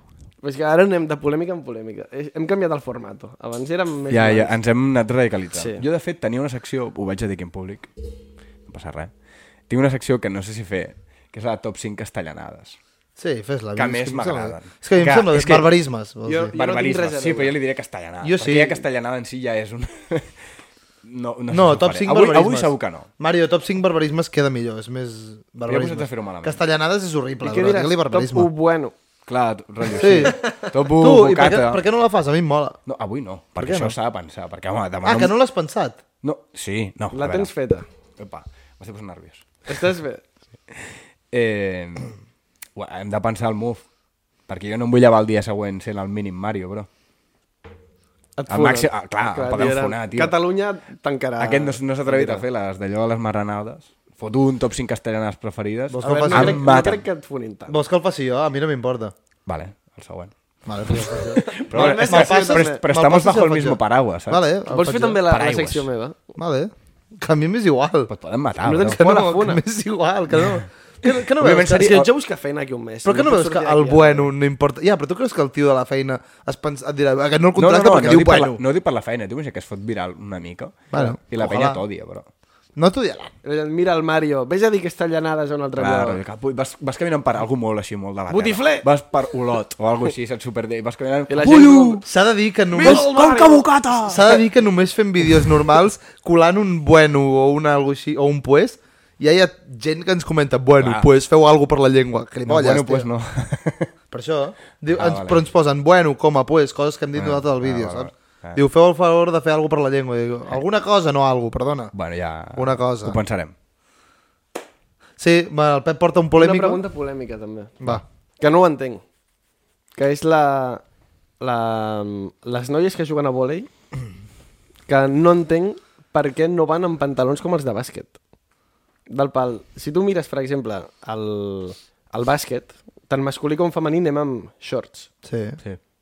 Però és que ara anem de polèmica en polèmica. Eh, Hem canviat el format. Abans érem més... Ja, ja, mans. ens hem anat radicalitzant. Sí. Sí. Jo, de fet, tenia una secció, ho vaig a dir aquí en públic, no passa res. Tinc una secció que no sé si fer, que és la top 5 castellanades. Sí, fes-la. Que És a més em sembla- m'agraden. És que a mi em Que- sembla és que- barbarismes. vols Jo- dir. tinc Barbarisme, res a sí, veure. però jo li diré castellanada. Jo sí. Perquè ja castellanada en si ja és un... No, no, sé No, si ho top faré. 5 avui, barbarismes. Avui segur que no. Mario, top 5 barbarismes queda millor, és més barbarismes. posat a fer-ho malament. Castellanades és horrible, I què però diràs? digue-li Top barbarisme. 1 bueno. Clar, rotllo, sí. Sí. Top Tu, 1, i per bocata. què, per què no la fas? A mi em mola. No, avui no, perquè no? això s'ha de pensar. Perquè, home, demà Ah, que no l'has pensat? No, sí, no. La a tens veure. feta. Epa, m'estic posant nerviós. Estàs bé? Eh, ua, hem de pensar el move. Perquè jo no em vull llevar el dia següent sent el mínim Mario, bro. Et Al màxim- ah, clar, em poden diran, funar, tio. Catalunya tancarà. Aquest no, s- no s'ha atrevit a fer les d'allò de les marranades. Fot un top 5 castellanes preferides. Vols A veure, Em no, crec, no maten. crec que et funin tant. Vols que el faci jo? A mi no m'importa. Vale, el següent. Vale, pues ja ho faig jo. Però, Me'l és passes, que- me'l però, però passes estamos i el bajo el faig mismo jo. paraguas, saps? Vale, el Vols faig fer jo. també la, la Paraigües. secció meva? Vale. Que a mi m'és igual. Però et poden matar, No bro. tens Que Fora no, funa. que m'és igual, que no. Que, no- que no Òbviament veus, que, seria- Sí, jo busco feina aquí un mes. però que no puc veus que sortir el d'aquí, eh? bueno "Ah, no importa? Ja, però tu creus que el tio de la feina es pens... et dirà "Ah, que no No, el no, contracta no, perquè no, diu dic per la, bueno? no dic per la feina, diu que es fot viral una mica Bueno, i la ojalà. penya t'odia, però... No t'ho dirà. Ell Mira el Mario, vés a dir que està allanades a un altre Clar, lloc. rotllo, que vas, vas caminant per algú molt així, molt de la terra. Botifler! Vas per Olot o alguna així, se't superdé. Vas caminant... I la gent Pullo! com- S'ha de dir que només... Com que bocata! S'ha de dir que només fent vídeos normals, colant un bueno o una algo així, o un pues, ja hi ha gent que ens comenta, bueno, Clar. pues, feu alguna per la llengua. Que li No, molles, bueno, pues tio. no. Per això, diu, Ah, ens, vale. però ens posen, bueno, coma, pues, coses que hem dit nosaltres al ah, vídeo, vale, saps? vale. Ah. Eh. Diu, feu el favor de fer alguna per la llengua. Diu, alguna cosa, no algo, perdona. bueno, ja... Una cosa. Ho pensarem. Sí, va, el Pep porta un Una polèmic. pregunta polèmica, també. Va. Que no ho entenc. Que és la... la les noies que juguen a vòlei que no entenc per què no van amb pantalons com els de bàsquet. Del pal. Si tu mires, per exemple, el, el bàsquet, tant masculí com femení anem amb shorts. Sí. Sí.